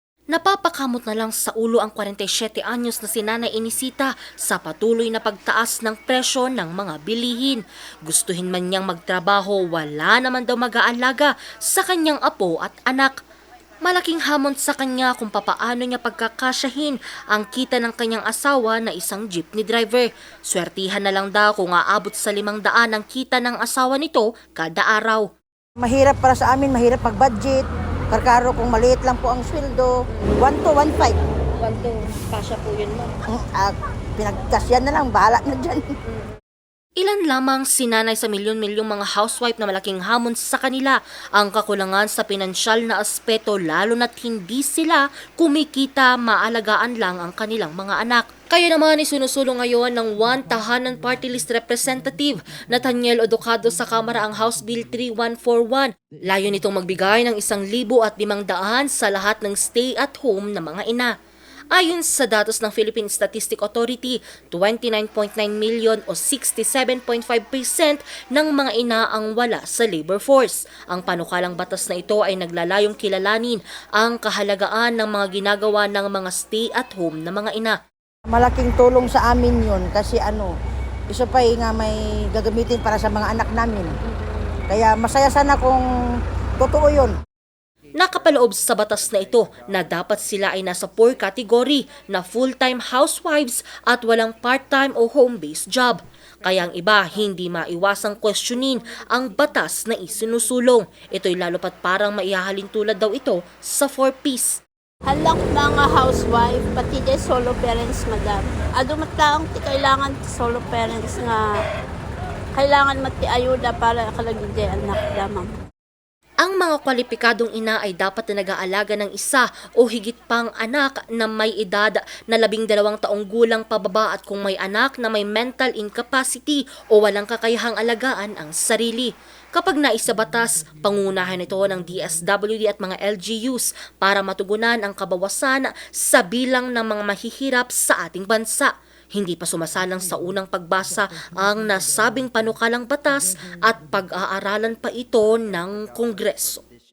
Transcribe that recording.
Napapakamot na lang sa ulo ang 47 anyos na si Nanay Inisita sa patuloy na pagtaas ng presyo ng mga bilihin. Gustuhin man niyang magtrabaho, wala naman daw mag-aalaga sa kanyang apo at anak. Malaking hamon sa kanya kung papaano niya pagkakasyahin ang kita ng kanyang asawa na isang jeepney driver. Swertihan na lang daw kung aabot sa limang daan ang kita ng asawa nito kada araw. Mahirap para sa amin, mahirap pag-budget. Karkaro kung maliit lang po ang sweldo, 1 to 1.5. Ganto, kasya po yun mo. Mm, ah, pinagkasyan na lang, bahala na dyan. Ilan lamang sinanay sa milyon-milyong mga housewife na malaking hamon sa kanila ang kakulangan sa pinansyal na aspeto lalo na't hindi sila kumikita maalagaan lang ang kanilang mga anak. Kaya naman isinusulong ngayon ng One Tahanan Party List Representative Nathaniel Odocado sa Kamara ang House Bill 3141. Layo nitong magbigay ng isang libo at limang daan sa lahat ng stay-at-home na mga ina. Ayon sa datos ng Philippine Statistic Authority, 29.9 million o 67.5% ng mga ina ang wala sa labor force. Ang panukalang batas na ito ay naglalayong kilalanin ang kahalagaan ng mga ginagawa ng mga stay-at-home na mga ina. Malaking tulong sa amin yun kasi ano, isa pa eh nga may gagamitin para sa mga anak namin. Kaya masaya sana kung totoo yun. Nakapaloob sa batas na ito na dapat sila ay nasa 4 category na full-time housewives at walang part-time o home-based job. Kaya ang iba hindi maiwasang questionin ang batas na isinusulong. Ito'y lalo pat parang maihahalin tulad daw ito sa 4-piece. Halak mga housewife, pati di solo parents, madam. Ado matlaang ti kailangan ti solo parents nga kailangan mati ayuda para kalagid di anak damang. Ang mga kwalipikadong ina ay dapat na nag-aalaga ng isa o higit pang anak na may edad na labing dalawang taong gulang pababa at kung may anak na may mental incapacity o walang kakayahang alagaan ang sarili. Kapag naisa batas, pangunahan ito ng DSWD at mga LGUs para matugunan ang kabawasan sa bilang ng mga mahihirap sa ating bansa. Hindi pa sumasalang sa unang pagbasa ang nasabing panukalang batas at pag-aaralan pa ito ng Kongreso.